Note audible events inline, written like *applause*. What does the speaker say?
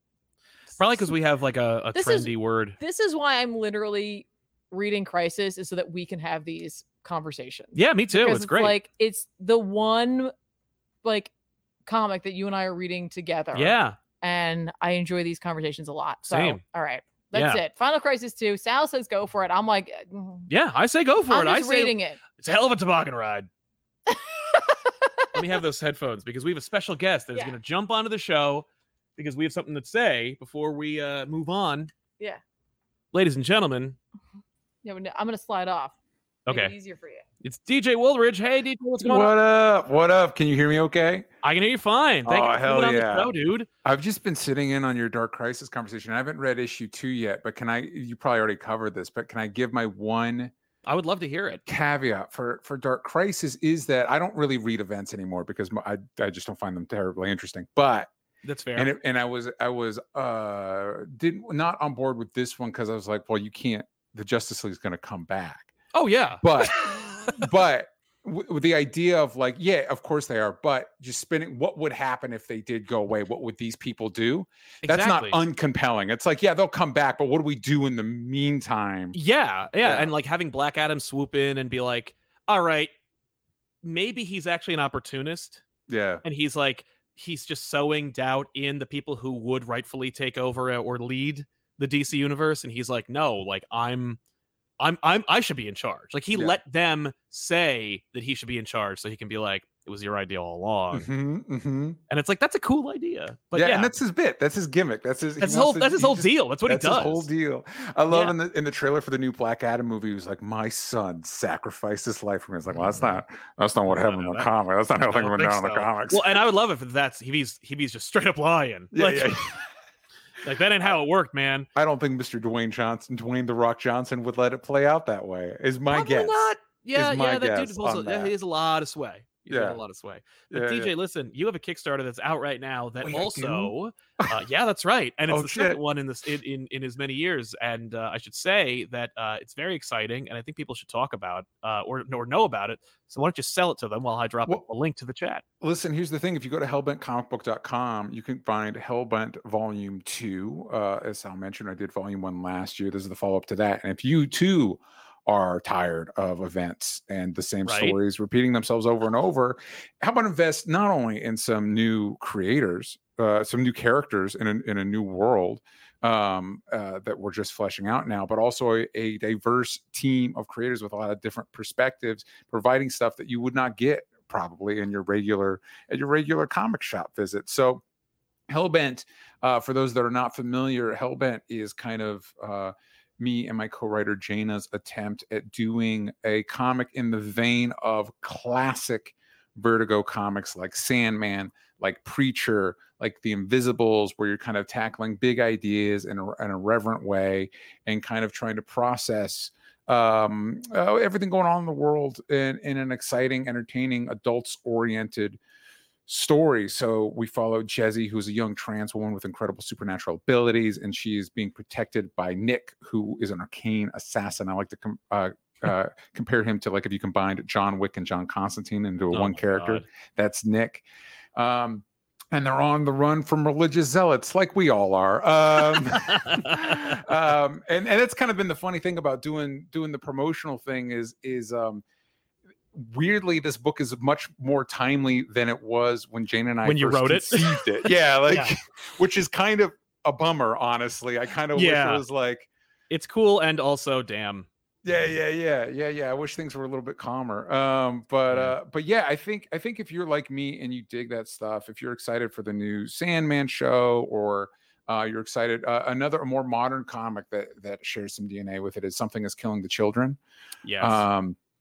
Probably because we have like a, a This is- trendy word. this is why I'm literally reading Crisis is so that we can have these conversations. Yeah, me too. Because It's great. Like it's the one like comic that you and I are reading together. yeah. And I enjoy these conversations a lot. So Same. all right. That's it. Final Crisis 2. Sal says go for it. I'm like mm, Yeah. I say go for I'm it. I just say reading it. it's a hell of a toboggan *laughs* ride. Let me have those headphones because we have a special guest that is Yeah. going to jump onto the show because we have something to say before we uh, move on. Yeah. Ladies and gentlemen, Yeah, but no, I'm gonna slide off. Make it okay, easier for you. it's DJ Woolridge. Hey, DJ, what's going on? What up? What up? Can you hear me okay? I can hear you fine. Thank Oh, you for hell coming on yeah. the show, dude. I've just been sitting in on your Dark Crisis conversation. I haven't read issue two yet, but can I? You probably already covered this, but can I give my one I would love to hear it. caveat for for Dark Crisis is that I don't really read events anymore because my, I I just don't find them terribly interesting. But That's fair. and it, and I was I was uh didn't not on board with this one because I was like, well, you can't. The Justice League's going to come back, oh yeah. *laughs* but but w- with the idea of like, yeah, of course they are, but just spinning what would happen if they did go away? What would these people do? That's not Exactly. uncompelling. It's like, yeah, they'll come back, but what do we do in the meantime? Yeah, yeah, Yeah. and like having Black Adam swoop in and be like, "All right, maybe he's actually an opportunist, Yeah. and he's like, he's just sowing doubt in the people who would rightfully take over uh, or lead the DC universe." And he's like, "No, like I'm, I'm, I'm, I should be in charge." Like he Yeah. let them say that he should be in charge, so he can be like, "It was your idea all along," Mhm, mhm. and it's like that's a cool idea, but yeah, yeah, and that's, that's his bit. That's his gimmick. That's his. he his whole, wants to- that's his he whole just- deal. That's what that's he does. his whole deal. I love Yeah. in the in the trailer for the new Black Adam movie. He was like, "My son sacrificed his life for me." It's like, well, that's not that's not what No, happened no, in Mm-hmm. the that- comic. That's not how I things don't went think down in the so. comics. Well, and I would love it if that's if he's if he's just straight up lying. yeah, like, yeah. *laughs* like that ain't how it worked, man. I don't think Mr. Dwayne Johnson, Dwayne the Rock Johnson, would let it play out that way. Is my Probably guess. not. Yeah, my yeah, that guess dude pulls a, on yeah, that. he has a lot of sway. He's got Yeah. a lot of sway. But Yeah, DJ, yeah. listen, you have a Kickstarter that's out right now that Wait, Oh, I do? *laughs* also, uh, yeah, that's right, and it's Oh, the second shit. one in this in, in in as many years. And uh, I should say that uh, it's very exciting, and I think people should talk about uh, or or know about it. So why don't you sell it to them while I drop Well- a link to the chat? Listen, here's the thing. If you go to hellbentcomicbook.com, you can find Hellbent Volume 2. Uh, as Al mentioned, I did Volume 1 last year. This is the follow up to that. And if you too are tired of events and the same Right. stories repeating themselves over and over, how about invest not only in some new creators, uh, some new characters in a, in a new world um, uh, that we're just fleshing out now, but also a, a diverse team of creators with a lot of different perspectives, providing stuff that you would not get probably in your regular at your regular comic shop visit. So Hellbent, uh, for those that are not familiar, Hellbent is kind of uh, me and my co-writer Jana's attempt at doing a comic in the vein of classic Vertigo comics like Sandman, like Preacher, like The Invisibles, where you're kind of tackling big ideas in a, in a reverent way and kind of trying to process um, uh, everything going on in the world in, in an exciting, entertaining, adults oriented story. So we follow Jezzy, who's a young trans woman with incredible supernatural abilities, and she is being protected by Nick, who is an arcane assassin. I like to com- *laughs* uh, uh, compare him to like if you combined John Wick and John Constantine into Oh one my character. God. That's Nick. Um, and they're on the run from religious zealots, like we all are. *laughs* Um, um, and and that's kind of been the funny thing about doing doing the promotional thing is is um, weirdly this book is much more timely than it was when Jane and I When you first wrote it. conceived it. Yeah, like *laughs* Yeah. *laughs* which is kind of a bummer, honestly. I kind of wish Yeah. it was like *laughs* It's cool, and also, damn, yeah, yeah, yeah, yeah, yeah. I wish things were a little bit calmer. Um, but Yeah. uh, but yeah, I think I think if you're like me and you dig that stuff, if you're excited for the new Sandman show or uh, you're excited, uh, another a more modern comic that that shares some DNA with it is something is killing the children. yes, Um,